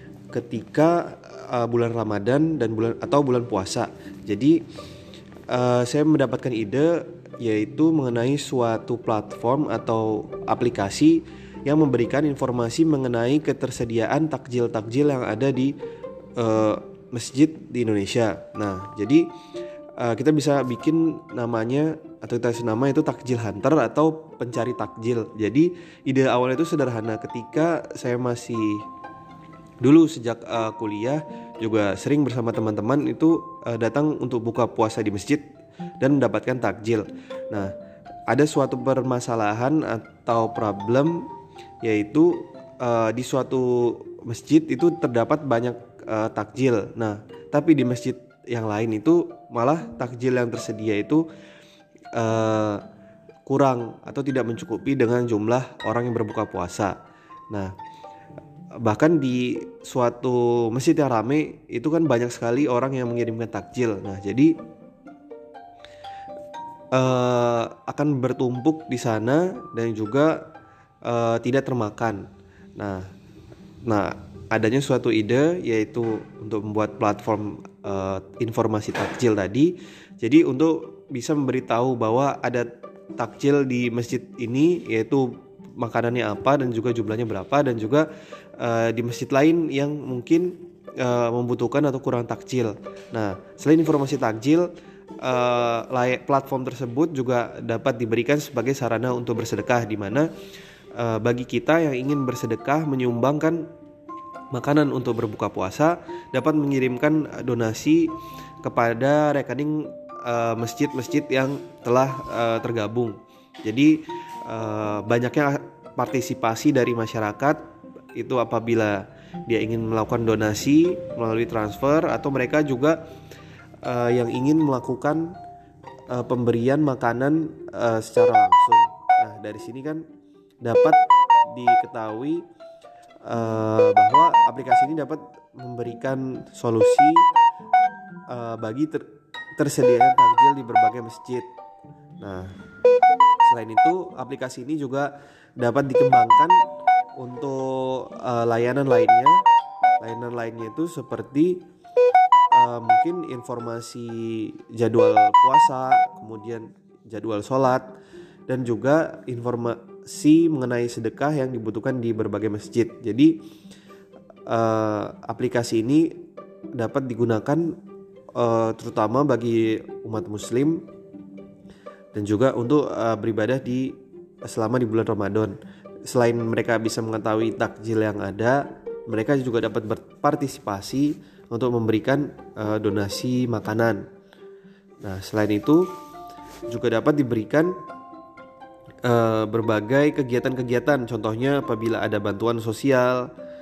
ketika uh, bulan Ramadan dan bulan atau bulan puasa. Jadi uh, saya mendapatkan ide yaitu mengenai suatu platform atau aplikasi yang memberikan informasi mengenai ketersediaan takjil-takjil yang ada di uh, masjid di Indonesia. Nah, jadi uh, kita bisa bikin namanya atau kita kasih nama itu takjil hunter atau pencari takjil. Jadi ide awalnya itu sederhana ketika saya masih dulu sejak uh, kuliah juga sering bersama teman-teman itu uh, datang untuk buka puasa di masjid dan mendapatkan takjil. Nah, ada suatu permasalahan atau problem yaitu uh, di suatu masjid itu terdapat banyak uh, takjil. Nah, tapi di masjid yang lain itu malah takjil yang tersedia itu uh, kurang atau tidak mencukupi dengan jumlah orang yang berbuka puasa. Nah, bahkan di suatu masjid yang rame itu kan banyak sekali orang yang mengirimkan takjil. Nah, jadi uh, akan bertumpuk di sana dan juga uh, tidak termakan. Nah, nah adanya suatu ide yaitu untuk membuat platform uh, informasi takjil tadi. Jadi untuk bisa memberitahu bahwa ada takjil di masjid ini yaitu makanannya apa dan juga jumlahnya berapa dan juga uh, di masjid lain yang mungkin uh, membutuhkan atau kurang takjil. Nah, selain informasi takjil, uh, platform tersebut juga dapat diberikan sebagai sarana untuk bersedekah di mana uh, bagi kita yang ingin bersedekah menyumbangkan makanan untuk berbuka puasa dapat mengirimkan donasi kepada rekening Eh, masjid-masjid uh, yang telah uh, tergabung. Jadi uh, banyaknya partisipasi dari masyarakat itu apabila dia ingin melakukan donasi melalui transfer atau mereka juga uh, yang ingin melakukan uh, pemberian makanan uh, secara langsung. Nah dari sini kan dapat diketahui uh, bahwa aplikasi ini dapat memberikan solusi uh, bagi ter tersedianya takjil di berbagai masjid. Nah, selain itu aplikasi ini juga dapat dikembangkan untuk uh, layanan lainnya. Layanan lainnya itu seperti uh, mungkin informasi jadwal puasa, kemudian jadwal sholat, dan juga informasi mengenai sedekah yang dibutuhkan di berbagai masjid. Jadi uh, aplikasi ini dapat digunakan uh, terutama bagi umat muslim dan juga untuk uh, beribadah di selama di bulan Ramadan. Selain mereka bisa mengetahui takjil yang ada, mereka juga dapat berpartisipasi untuk memberikan uh, donasi makanan. Nah, selain itu juga dapat diberikan uh, berbagai kegiatan-kegiatan, contohnya apabila ada bantuan sosial,